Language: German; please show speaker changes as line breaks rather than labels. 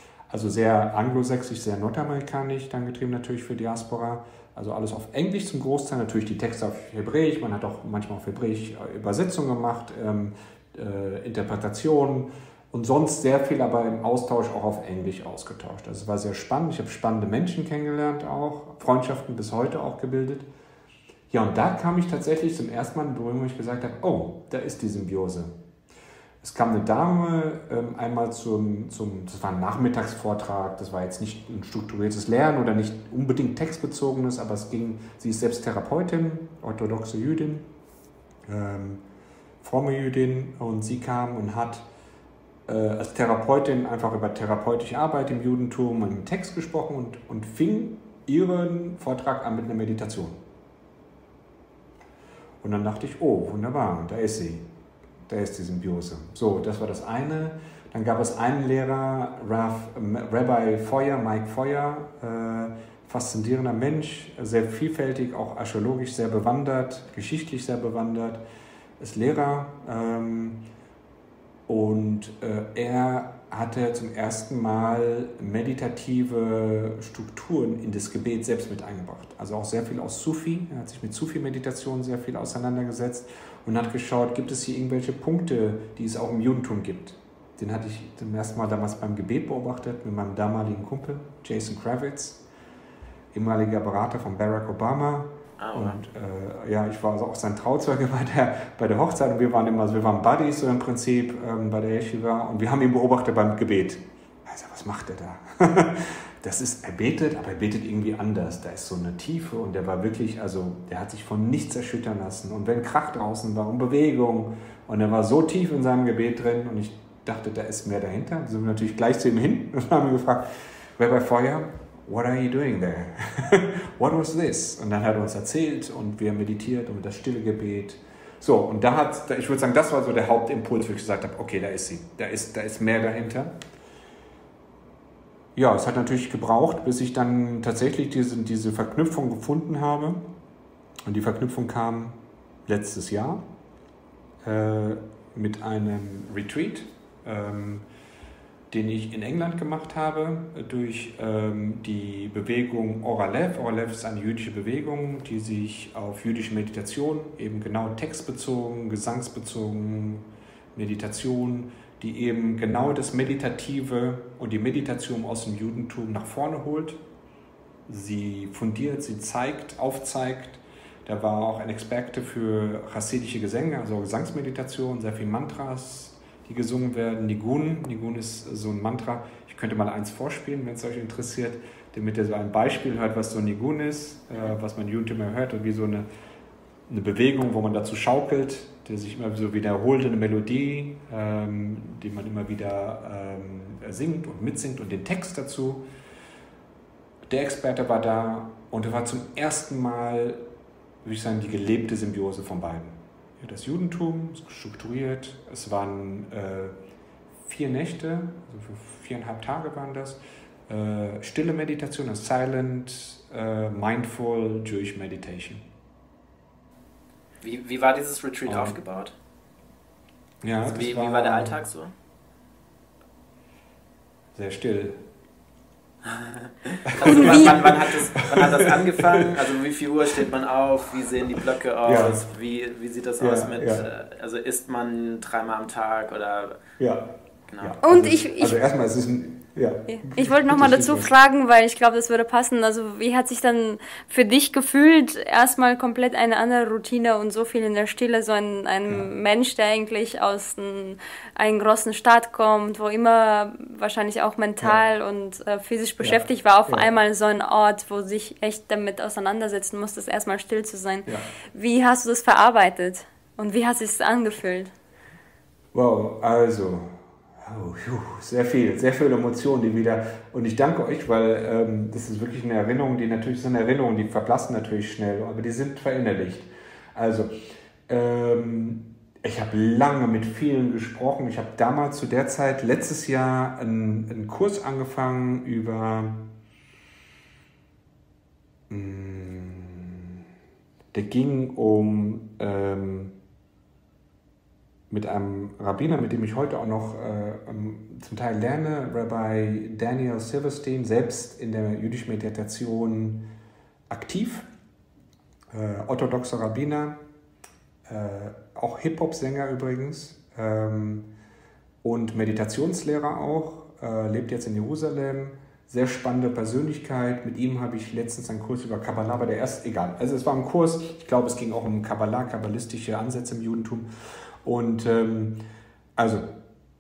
Also sehr anglosächsisch, sehr nordamerikanisch, dann getrieben natürlich für Diaspora. Also alles auf Englisch zum Großteil, natürlich die Texte auf Hebräisch. Man hat auch manchmal auf Hebräisch äh, Übersetzungen gemacht, ähm, äh, Interpretationen und sonst sehr viel aber im Austausch auch auf Englisch ausgetauscht. Also es war sehr spannend. Ich habe spannende Menschen kennengelernt auch, Freundschaften bis heute auch gebildet. Ja, und da kam ich tatsächlich zum ersten Mal in Berührung, wo ich gesagt habe, oh, da ist die Symbiose. Es kam eine Dame ähm, einmal zum, zum, das war ein Nachmittagsvortrag, das war jetzt nicht ein strukturiertes Lernen oder nicht unbedingt textbezogenes, aber es ging, sie ist selbst Therapeutin, orthodoxe Jüdin, ähm, fromme Jüdin und sie kam und hat äh, als Therapeutin einfach über therapeutische Arbeit im Judentum und im Text gesprochen und, und fing ihren Vortrag an mit einer Meditation. Und dann dachte ich, oh, wunderbar, da ist sie. Da ist die Symbiose. So, das war das eine. Dann gab es einen Lehrer, Rav, Rabbi Feuer, Mike Feuer, äh, faszinierender Mensch, sehr vielfältig, auch archäologisch sehr bewandert, geschichtlich sehr bewandert, ist Lehrer. Ähm, und äh, er hatte zum ersten Mal meditative Strukturen in das Gebet selbst mit eingebracht. Also auch sehr viel aus Sufi. Er hat sich mit Sufi-Meditation sehr viel auseinandergesetzt und hat geschaut, gibt es hier irgendwelche Punkte, die es auch im Judentum gibt. Den hatte ich zum ersten Mal damals beim Gebet beobachtet mit meinem damaligen Kumpel Jason Kravitz, ehemaliger Berater von Barack Obama Ah, und äh, ja, ich war also auch sein Trauzeuge bei der, bei der Hochzeit und wir waren immer, wir waren Buddies so im Prinzip ähm, bei der Yeshiva und wir haben ihn beobachtet beim Gebet. Also, was macht er da? das ist, er betet, aber er betet irgendwie anders. Da ist so eine Tiefe und der war wirklich, also der hat sich von nichts erschüttern lassen. Und wenn Krach draußen war und Bewegung und er war so tief in seinem Gebet drin und ich dachte, da ist mehr dahinter. Da sind wir natürlich gleich zu ihm hin und haben ihn gefragt, bei Feuer, What are you doing there? What was this? Und dann hat er uns erzählt und wir meditiert und das stille Gebet. So, und da hat, ich würde sagen, das war so der Hauptimpuls, wo ich gesagt habe, okay, da ist sie, da ist, da ist mehr dahinter. Ja, es hat natürlich gebraucht, bis ich dann tatsächlich diese, diese Verknüpfung gefunden habe. Und die Verknüpfung kam letztes Jahr äh, mit einem Retreat. Ähm, den ich in England gemacht habe, durch ähm, die Bewegung Oralev. Oralev ist eine jüdische Bewegung, die sich auf jüdische Meditation, eben genau textbezogen, gesangsbezogen, Meditation, die eben genau das Meditative und die Meditation aus dem Judentum nach vorne holt. sie fundiert, sie zeigt, aufzeigt. Der war auch ein Experte für chassidische Gesänge, also Gesangsmeditation, sehr viele Mantras, die gesungen werden. Nigun, Nigun ist so ein Mantra. Ich könnte mal eins vorspielen, wenn es euch interessiert, damit ihr so ein Beispiel hört, was so ein Nigun ist, äh, was man YouTube hört und wie so eine, eine Bewegung, wo man dazu schaukelt, der sich immer so wiederholt, eine Melodie, ähm, die man immer wieder ähm, singt und mitsingt und den Text dazu. Der Experte war da und er war zum ersten Mal, würde ich sagen, die gelebte Symbiose von beiden. Ja, das Judentum ist strukturiert, es waren äh, vier Nächte, also für viereinhalb Tage waren das, äh, stille Meditation, also silent, äh, mindful Jewish Meditation.
Wie, wie war dieses Retreat oh. aufgebaut? Ja, also wie, war, wie war der Alltag so?
Sehr still.
also wann, wann, wann, hat das, wann hat das angefangen? Also wie viel Uhr steht man auf? Wie sehen die Blöcke aus? Ja. Wie, wie sieht das ja, aus mit, ja. Äh, also isst man dreimal am Tag oder?
Ja.
Genau. Und also ich, ich,
also erstmal, es ist ein, ja.
Ich wollte nochmal dazu fragen, weil ich glaube, das würde passen. Also wie hat sich dann für dich gefühlt, erstmal komplett eine andere Routine und so viel in der Stille, so ein, ein ja. Mensch, der eigentlich aus ein, einer großen Stadt kommt, wo immer wahrscheinlich auch mental ja. und äh, physisch beschäftigt war, auf einmal so ein Ort, wo sich echt damit auseinandersetzen musste, erstmal still zu sein. Wie hast du das verarbeitet und wie hat es sich angefühlt?
Wow, also Oh, sehr viel, sehr viele Emotionen, die wieder. Und ich danke euch, weil ähm, das ist wirklich eine Erinnerung, die natürlich sind Erinnerungen, die verblassen natürlich schnell, aber die sind verinnerlicht. Also, ähm, ich habe lange mit vielen gesprochen. Ich habe damals zu der Zeit, letztes Jahr, einen, einen Kurs angefangen über. Mm, der ging um. Ähm, mit einem Rabbiner, mit dem ich heute auch noch äh, ähm, zum Teil lerne, Rabbi Daniel Silverstein, selbst in der jüdischen Meditation aktiv, äh, orthodoxer Rabbiner, äh, auch Hip-Hop-Sänger übrigens ähm, und Meditationslehrer auch, äh, lebt jetzt in Jerusalem. Sehr spannende Persönlichkeit. Mit ihm habe ich letztens einen Kurs über Kabbalah, aber der erst, egal. Also es war ein Kurs, ich glaube, es ging auch um Kabbalah, kabbalistische Ansätze im Judentum. Und ähm, also